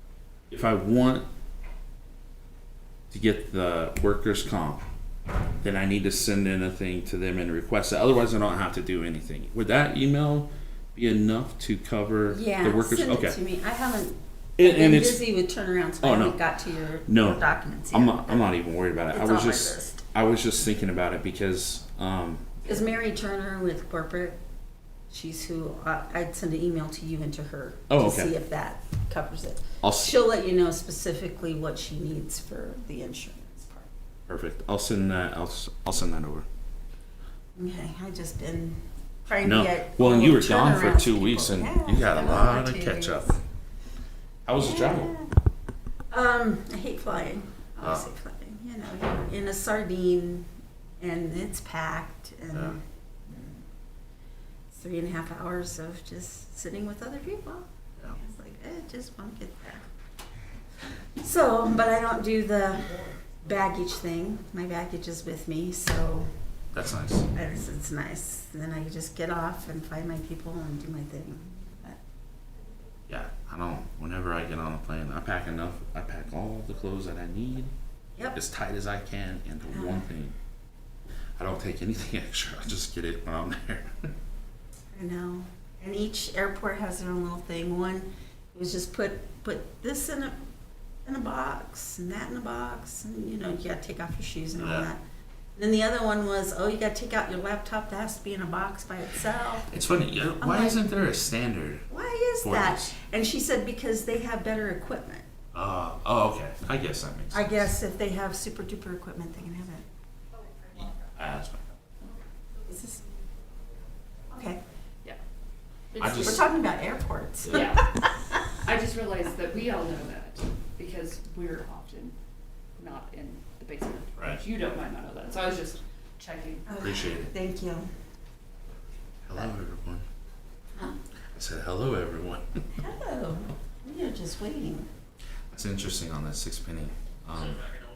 if I want to get the workers' comp, then I need to send in a thing to them and request it. Otherwise, I don't have to do anything. Would that email be enough to cover Yeah. the workers? Send okay. it to me. I haven't. And, I've and been it's, busy with turnarounds. so Oh, I no. haven't got to your No. documents yet. I'm not, I'm not even worried about it. I was It's on my just, list. I was just thinking about it because, um, Is Mary Turner with corporate? She's who I, I'd send an email to you and to her Oh, to okay. see if that covers it. I'll, s- She'll let you know specifically what she needs for the insurance part. perfect. I'll send that, I'll, s- I'll send that over. Okay, I just been trying to No, get. well, and you were little gone for turnaround two people. weeks and Yeah, you got a been lot for of two catch up. weeks. How was the travel? Yeah. Um, I hate flying. I always Ah. hate flying. You know, you're in a sardine and it's packed and Yeah. it's three and a half hours of just sitting with other people. Yeah. It's like, eh, just won't get there. So, but I don't do the baggage thing. My baggage is with me, so That's nice. it's, it's nice. Then I just get off and find my people and do my thing. But Yeah, I don't. Whenever I get on a plane, I pack enough. I pack all the clothes that I need, Yep. as tight as I can, into Uh-huh. one thing. I don't take anything extra. I just get it when I'm there. I know. And each airport has their own little thing. One was just put put this in a in a box and that in a box, and you know you gotta take off your shoes and all Yeah. that. And then the other one was, oh, you gotta take out your laptop. That has to be in a box by itself. It's funny. You know, I'm why like- isn't there a standard? Why is For that? this. And she said because they have better equipment. Uh, oh, okay. I guess that makes. I sense. guess if they have super duper equipment, they can have it. Yeah, that's fine. Is this okay? I It's just- We're talking about airports. yeah. I just realized that we all know that because we're often not in the basement. Right. You don't might not know that, so I was just checking. Okay, Appreciate it. Thank you. Hello, everyone. Huh? I said hello, everyone. Hello. We are just waiting. That's interesting on that six penny. Um,